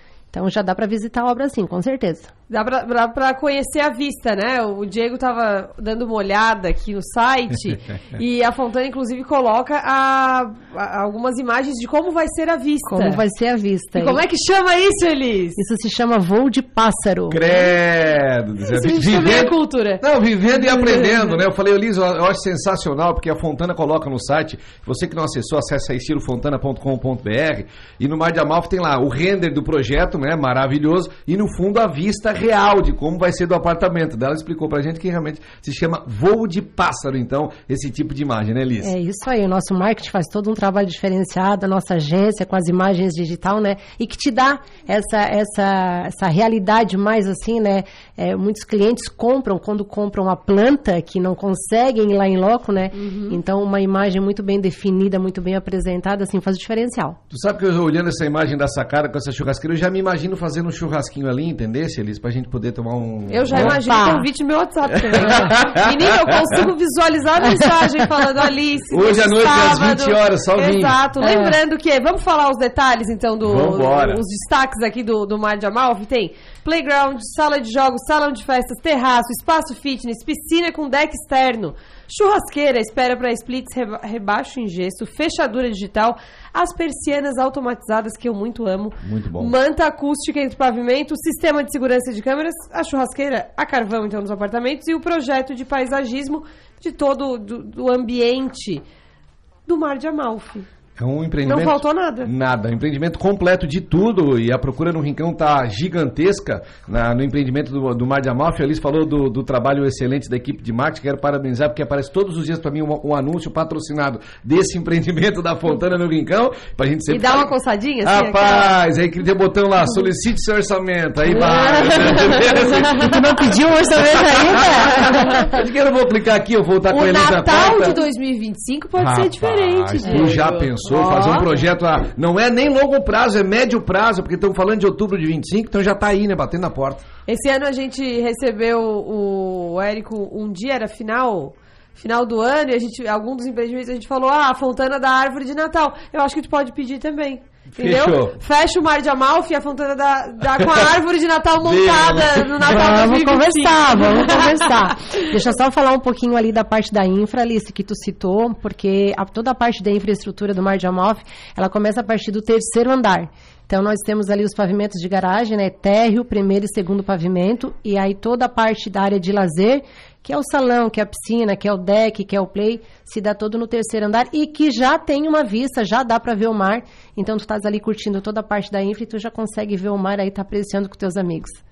Então já dá para visitar a obra sim, com certeza. Dá pra, pra- pra conhecer a vista, né? O Diego tava dando uma olhada aqui no site e a Fontana, inclusive, coloca a- a- algumas imagens de como vai ser a vista. Como vai ser a vista? É. E como é que chama isso, Elis? Isso se chama voo de pássaro. Credo. Isso a gente chama de cultura. Não, vivendo e aprendendo, né? Eu falei, Elis, eu, eu acho sensacional, porque a Fontana coloca no site, você que não acessou, acessa aí estilofontana.com.br e no Mar de Amalfi tem lá o render do projeto, né? Maravilhoso, e no fundo a vista real de como vai ser do apartamento. Daí Ela explicou pra gente que realmente se chama voo de pássaro, então, esse tipo de imagem, né, Elis? É isso aí, o nosso marketing faz todo um trabalho diferenciado, a nossa agência com as imagens digital, né? E que te dá essa, essa, essa realidade mais assim, né? É, muitos clientes compram, quando compram a planta, que não conseguem ir lá em loco, né? Uhum. Então, uma imagem muito bem definida, muito bem apresentada, assim, faz o diferencial. Tu sabe que eu olhando essa imagem da sacada com essa churrasqueira, eu já me imagino fazendo um churrasquinho ali, entendesse, Elis? Pra gente poder tomar um... Eu já né? imagino Opa. convite no meu WhatsApp também. né? Menina, eu consigo visualizar a mensagem falando Alice. Hoje à neste noite, às sábado." 20 horas, só vim. Exato. É. Lembrando que, vamos falar os detalhes então do, Vambora. os destaques aqui do, do Mar de Amalfi. Tem playground, sala de jogos, salão de festas, terraço, espaço fitness, piscina com deck externo, churrasqueira, espera para splits, reba- rebaixo em gesso, fechadura digital, as persianas automatizadas que eu muito amo. Muito bom. Manta acústica entre pavimento, sistema de segurança de câmeras, a churrasqueira a carvão, então, nos apartamentos e o projeto de paisagismo de todo do, do ambiente do Mar de Amalfi. É um empreendimento. Não faltou nada. Nada. Um Empreendimento completo de tudo. E a procura no Rincão tá gigantesca na- no empreendimento do, do Mar de Amalfi. A Alice falou do, do trabalho excelente da equipe de marketing. Quero parabenizar, porque aparece todos os dias para mim um, um anúncio patrocinado desse empreendimento da Fontana no Rincão. Pra gente E sempre. dá uma coçadinha, assim, aquela- Rapaz, aí que tem o botão lá, solicite seu orçamento. Aí vai. tu não pediu hoje também ainda? Eu digo, eu não vou clicar aqui, eu vou estar com O ele na Natal conta. de 2025 pode ser Rapaz, diferente, Tu É. Diego. já pensou Ó. fazer um projeto a, não é nem longo prazo, é médio prazo, porque estamos falando de outubro de 25, então já tá aí, né, batendo na porta. Esse ano a gente recebeu o Érico um dia, era final final do ano, e a gente, algum dos empreendimentos, a gente falou, ah, a Fontana da Árvore de Natal. Eu acho que tu pode pedir também. Entendeu? Fechou. Fecha o Mar de Amalfi e a Fontana da, da- com a árvore de Natal montada no Natal Vamos 2025. conversar, vamos conversar. Deixa eu só falar um pouquinho ali da parte da infra, Alice, que tu citou, porque a- toda a parte da infraestrutura do Mar de Amalfi, ela começa a partir do terceiro andar. Então, nós temos ali os pavimentos de garagem, né? Térreo, primeiro e segundo pavimento, e aí toda a parte da área de lazer, que é o salão, que é a piscina, que é o deck, que é o play, se dá todo no terceiro andar e que já tem uma vista, já dá pra ver o mar. Então, tu estás ali curtindo toda a parte da infra e tu já consegue ver o mar aí, tá apreciando com teus amigos.